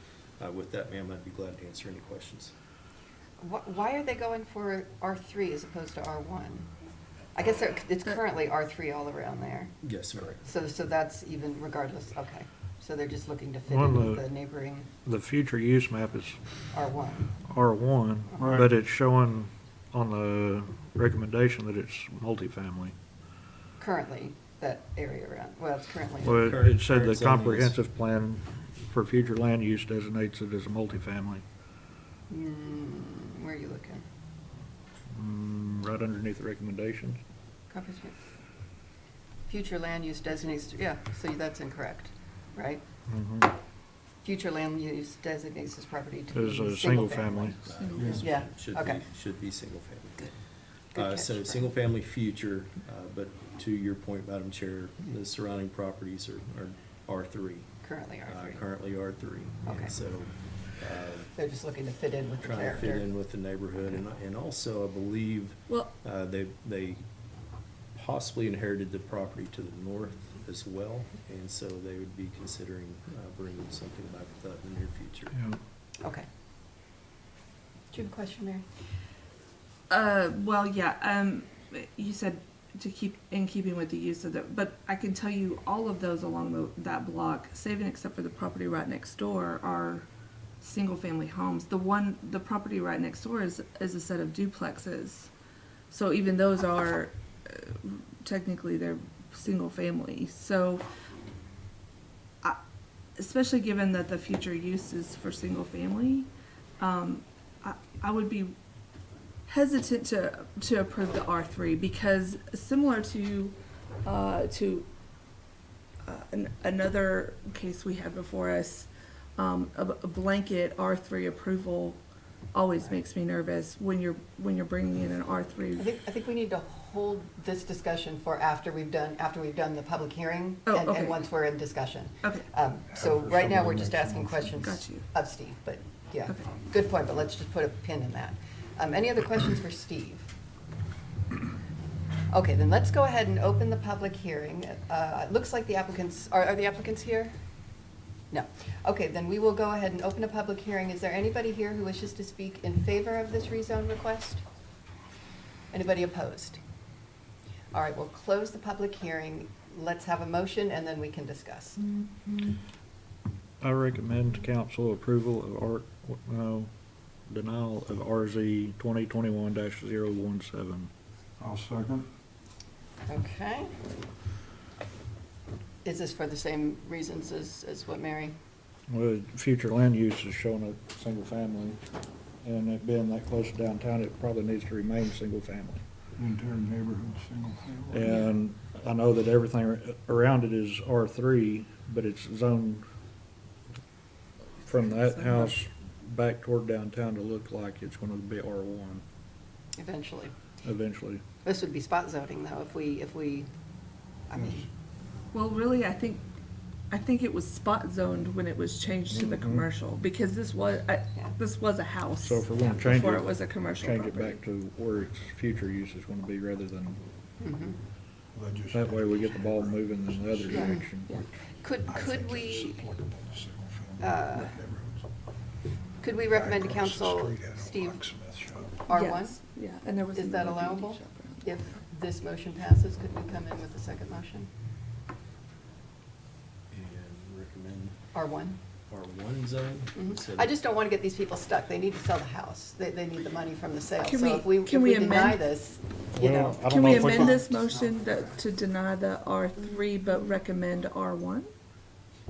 uh, with that, ma'am, I'd be glad to answer any questions. Wh- Why are they going for R3 as opposed to R1? I guess they're- it's currently R3 all around there. Yes, ma'am. So, so that's even regardless, okay. So they're just looking to fit Well, in with the- the neighboring The future use map is R1. R1, Right. but it's showing on the recommendation that it's multifamily. Currently, that area around, well, it's currently. Well, it- Current- it said current the zoning is- comprehensive plan for future land use designates it as a multifamily, Mm, Where are you looking? Mm, right underneath the recommendations. Comprehensive- Future land use designates, yeah, so that's incorrect, right? Mhm. Future land use designates this property to be As a single family. mm-hmm. Yeah, Uh, Should okay. be, should be single family. Good Uh, catch, So, Brad. single-family future, uh, but to your point, Madam Chair, Mm-hmm. the surrounding properties are are R3. Currently uh, R3. Currently R3. And Okay. So, uh, They're just looking to fit in with the trying to character. fit in with the neighborhood, and and also, I believe, Well, uh, they they possibly inherited the property to the north as well, and so they would be considering uh, bringing something back to that in the near future. Yeah. Okay. Do you have a question, Mary? uh, well, yeah. Um, you said to keep in keeping with the use of the, but I can tell you all of those along the, that block, saving except for the property right next door, are single-family homes. The one, the property right next door is is a set of duplexes. So even those are uh, technically they're single family. So I- especially given that the future use is for single family, um, I, I would be hesitant to to approve the R three because similar to uh, to uh, an, another case we had before us, um, a, a blanket R three approval always makes me nervous when you're when you're bringing in an R three. I think, I think we need to hold this discussion for after we've done, after we've done the public hearing. Oh, and- okay. And once we're in discussion. Okay, Um, So right now, we're just asking got questions you. of Steve, but yeah, Okay. good point, but let's just put a pin in that. Um, Any other questions for Steve? Okay, then let's go ahead and open the public hearing. Uh, It looks like the applicants, are are the applicants here? No. Okay, then we will go ahead and open a public hearing. Is there anybody here who wishes to speak in favor of this rezone request? Anybody opposed? All right, we'll close the public hearing. Let's have a motion, and then we can discuss. I recommend council approval of R, no, denial of RZ 2021-017. I'll second. Okay. Is this for the same reasons as, as what Mary? Well, future land use is showing a single family, and it being that close to downtown, it probably needs to remain single family. The entire neighborhood, single family. And I know that everything around it is R three, but it's zoned from that house back toward downtown to look like it's gonna be R one Eventually. eventually. This would be spot zoning, though, if we, if we, I mean, well, really, I think, I think it was spot zoned when it was changed to the Mhm. commercial, because this was, I, Yeah. this was a house. So if we're gonna change Before it, it was a commercial Change property. it back to where its future use is gonna be rather than, mhm. Well, that just- that way we get the ball moving in the other Yeah. direction. Yeah. could, I think could it's we, applicable to single family uh, neighborhoods. could we recommend to Across the council, street had a Steve, locksmith shop. R1? Yes, Yeah, and there was. Is that another beauty allowable? shop around If this motion passes, could we come in with a second motion? And recommend R1? R1 zone. Mhm. instead I of- just don't want to get these people stuck. They need to sell the house. They, they need the money from the sale. Can So we- if we, if can we we deny amend- this, you Well, know, I don't Can know we if amend this motion that, to deny the R three but recommend R one?